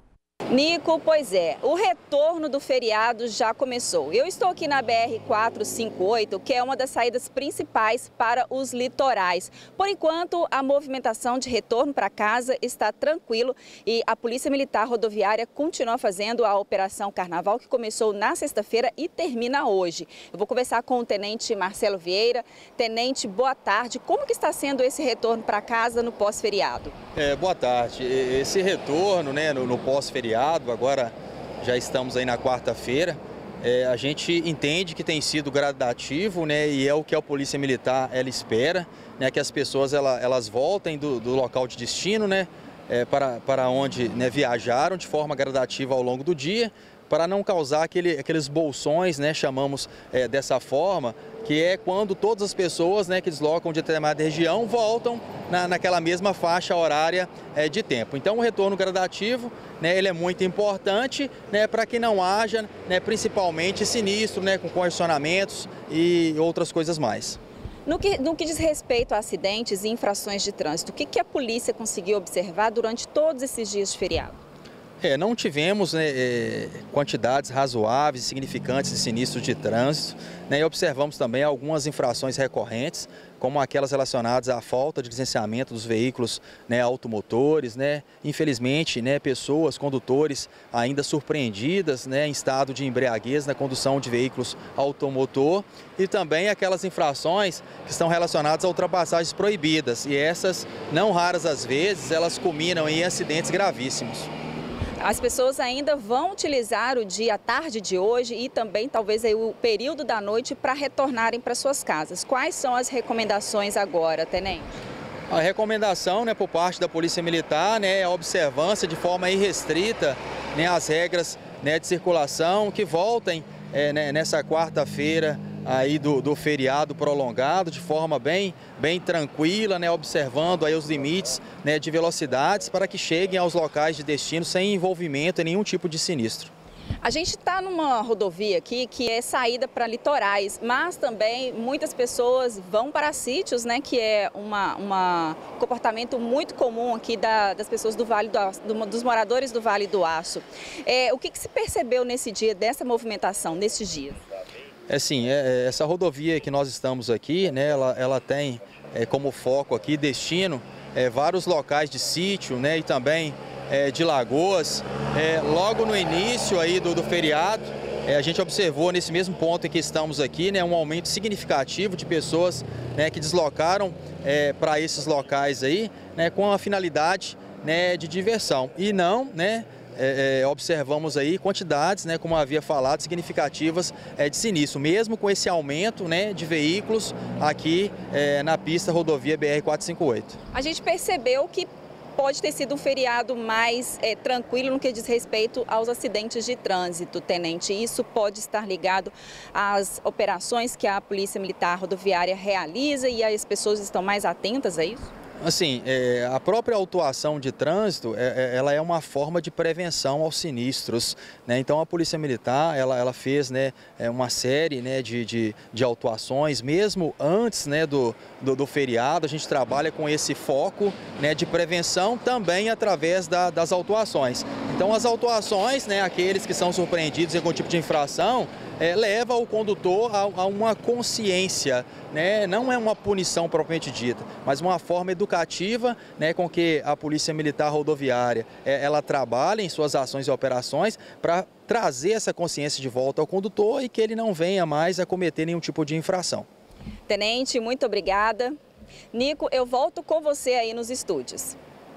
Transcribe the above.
Nico, pois é, o retorno do feriado já começou. Eu estou aqui na BR-458, que é uma das saídas principais para os litorais. Por enquanto, a movimentação de retorno para casa está tranquilo e a Polícia Militar Rodoviária continua fazendo a Operação Carnaval, que começou na sexta-feira e termina hoje. Eu vou conversar com o Tenente Marcelo Vieira. Tenente, boa tarde. Como que está sendo esse retorno para casa no pós-feriado? É, boa tarde. Esse retorno né, no, no pós-feriado agora já estamos aí na quarta-feira. É, a gente entende que tem sido gradativo, né, e é o que a Polícia Militar ela espera, né, que as pessoas ela, elas voltem do, do, local de destino, né, é, para, para onde né, viajaram de forma gradativa ao longo do dia, para não causar aquele, aqueles bolsões, né, chamamos é, dessa forma, que é quando todas as pessoas né, que deslocam de determinada região voltam na, naquela mesma faixa horária é, de tempo. Então o retorno gradativo né, ele é muito importante né, para que não haja né, principalmente sinistro né, com congestionamentos e outras coisas mais. No que, no que diz respeito a acidentes e infrações de trânsito, o que, que a polícia conseguiu observar durante todos esses dias de feriado? É, não tivemos né, é, quantidades razoáveis significantes de sinistros de trânsito né, e observamos também algumas infrações recorrentes, como aquelas relacionadas à falta de licenciamento dos veículos né, automotores. Né, infelizmente, né, pessoas, condutores ainda surpreendidas né, em estado de embriaguez na condução de veículos automotor e também aquelas infrações que estão relacionadas a ultrapassagens proibidas e essas, não raras às vezes, elas culminam em acidentes gravíssimos. As pessoas ainda vão utilizar o dia, tarde de hoje e também talvez aí, o período da noite para retornarem para suas casas. Quais são as recomendações agora, Tenente? A recomendação né, por parte da Polícia Militar né, é a observância de forma irrestrita né, as regras né, de circulação que voltem é, né, nessa quarta-feira aí do, do, feriado prolongado de forma bem, bem tranquila, né, observando aí os limites né, de velocidades para que cheguem aos locais de destino sem envolvimento em nenhum tipo de sinistro. A gente está numa rodovia aqui que é saída para litorais, mas também muitas pessoas vão para sítios, né, que é uma comportamento muito comum aqui da, das pessoas do Vale do, Aço, do, dos moradores do Vale do Aço. É, o que, que se percebeu nesse dia, dessa movimentação, nesses dias? É sim, é, é, essa rodovia que nós estamos aqui, né, ela, ela tem é, como foco aqui, destino, é, vários locais de sítio né, e também é, de lagoas. Logo no início aí do, do feriado, a gente observou nesse mesmo ponto em que estamos aqui, né, um aumento significativo de pessoas né, que deslocaram para esses locais aí, né, com a finalidade né, de diversão e não né, é, é, observamos aí quantidades, né, como havia falado, significativas é, de sinistro, mesmo com esse aumento né, de veículos aqui é, na pista rodovia BR-458. A gente percebeu que pode ter sido um feriado mais é, tranquilo no que diz respeito aos acidentes de trânsito, tenente. Isso pode estar ligado às operações que a Polícia Militar Rodoviária realiza e as pessoas estão mais atentas a isso? Assim, é, a própria autuação de trânsito, é, é, ela é uma forma de prevenção aos sinistros. Né? Então, a Polícia Militar, ela, ela fez né, é, uma série né, de, de, de autuações, mesmo antes né, do, do, do, feriado, a gente trabalha com esse foco né, de prevenção também através da, das autuações. Então, as autuações, né, aqueles que são surpreendidos em algum tipo de infração, é, leva o condutor a, a, uma consciência, né? não é uma punição propriamente dita, mas uma forma educativa né, com que a Polícia Militar Rodoviária é, ela trabalha em suas ações e operações para trazer essa consciência de volta ao condutor e que ele não venha mais a cometer nenhum tipo de infração. Tenente, muito obrigada. Nico, eu volto com você aí nos estúdios.